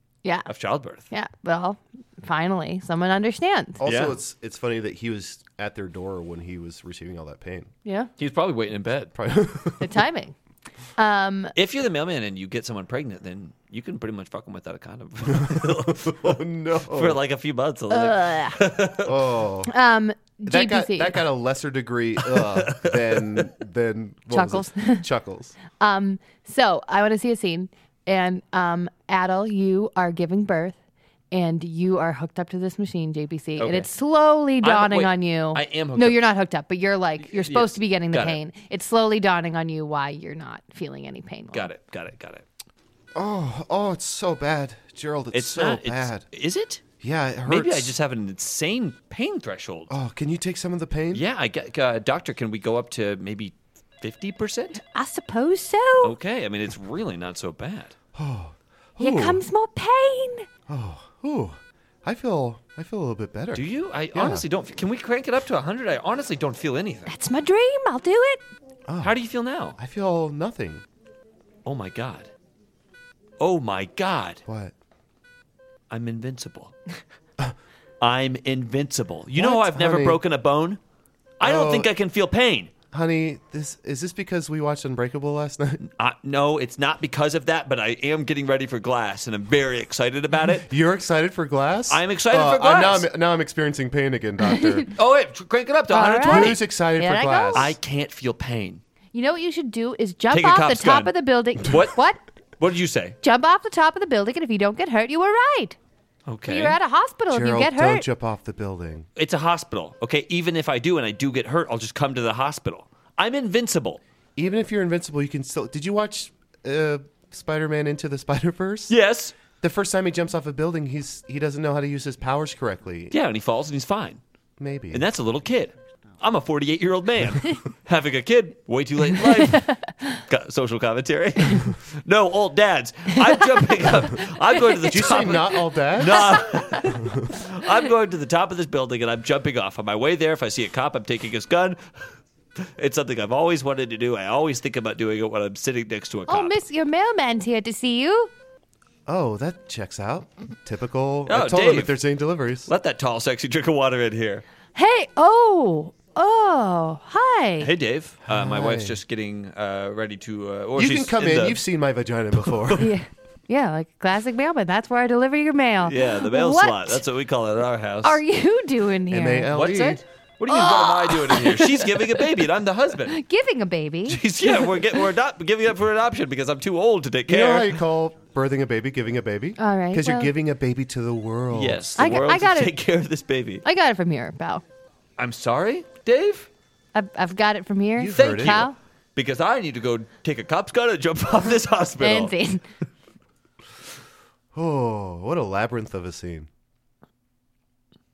Yeah. of childbirth. Yeah. Well, finally, someone understands. Also, Yeah. it's it's funny that he was at their door when he was receiving all that pain. Yeah. He was probably waiting in bed. Probably. Good timing. Um, if you're the mailman and you get someone pregnant, then you can pretty much fuck them without a condom oh no! for like a few months. They'll ugh. oh. um, That got, GPC. that got a lesser degree uh, than than what was it? Chuckles. Um, so I want to see a scene, and um, Adel, you are giving birth, and you are hooked up to this machine, JPC, and Okay. it's slowly I'm- dawning wait, on you. I am hooked no, up. you're not hooked up, but you're like you're supposed yes, to be getting the got it. pain. It's slowly dawning on you why you're not feeling any pain. Got it. Got it. Got it. Oh, oh, it's so bad, Gerald. It's, It's so not- it's- bad. is it? Yeah, it hurts. Maybe I just have an insane pain threshold. Oh, can you take some of the pain? Yeah, I get. Uh, doctor, can we go up to maybe fifty percent? I suppose so. Okay. I mean, it's really not so bad. Here Oh, Ooh. comes more pain. Oh, ooh, I feel I feel a little bit better. Do you? I honestly don't. Can we crank it up to hundred? I honestly don't feel anything. That's my dream. I'll do it. Oh. How do you feel now? I feel nothing. Oh my god. Oh my god. What? I'm invincible. Uh. I'm invincible. You know how What, I've never honey? broken a bone? I don't Oh. think I can feel pain. Honey, this is this because we watched Unbreakable last night? Uh, no, it's not because of that, but I am getting ready for glass and I'm very excited about it. You're excited for glass? I'm excited Uh, for uh, now Glass. I'm now I'm experiencing pain again, doctor. Oh, wait, tr- crank it up to All 120. Who's excited Here for I go. glass? I can't feel pain. You know what you should do is jump Take a off the cop's top gun. of the building. What? What? What did you say? Jump off the top of the building, and if you don't get hurt, you were right. Okay. You're at a hospital Gerald, if you get don't hurt. jump off the building. it's a hospital. Okay, even if I do and I do get hurt, I'll just come to the hospital. I'm invincible. Even if you're invincible, you can still. Did you watch uh, Spider-Man Into the Spider-Verse? Yes. The first time he jumps off a building, he's he doesn't know how to use his powers correctly. Yeah, and he falls and he's fine. Maybe. And that's a little kid. I'm a 48 year old man having a kid way too late in life. Co- social commentary. no, old dads. I'm jumping up. I'm going to the Did you top. say of- not all that? No. I'm going to the top of this building and I'm jumping off. On my way there, if I see a cop, I'm taking his gun. It's something I've always wanted to do. I always think about doing it when I'm sitting next to a Oh, cop. miss, your mailman's here to see you. Oh, that checks out. Typical. Oh, I told him Dave. if they're saying deliveries. Let that tall, sexy drink of water in here. Hey, oh, oh, hi. Hey, Dave. Uh, my Hi. wife's just getting uh, ready to. Uh, or you she's can come in. the- You've seen my vagina before. Yeah, yeah, like a classic mailman. That's where I deliver your mail. Yeah, the mail What slot. That's what we call it at our house. are you doing here? M-A-L-E. What's that? What do you mean? What am I doing in here? She's giving a baby, and I'm the husband. Giving a baby. She's yeah, we're get, we're adop- giving up for adoption because I'm too old to take You care. know how you call birthing a baby giving a baby? All right, Because well- you're giving a baby to the world. yes, the I got- world I got to it. take care of this baby. I got it from here, pal. I'm sorry, Dave. I've, I've got it from here. You've Thank heard you. it. Pal. Because I need to go take a cop's gun and jump off this hospital. And scene. Oh, what a labyrinth of a scene.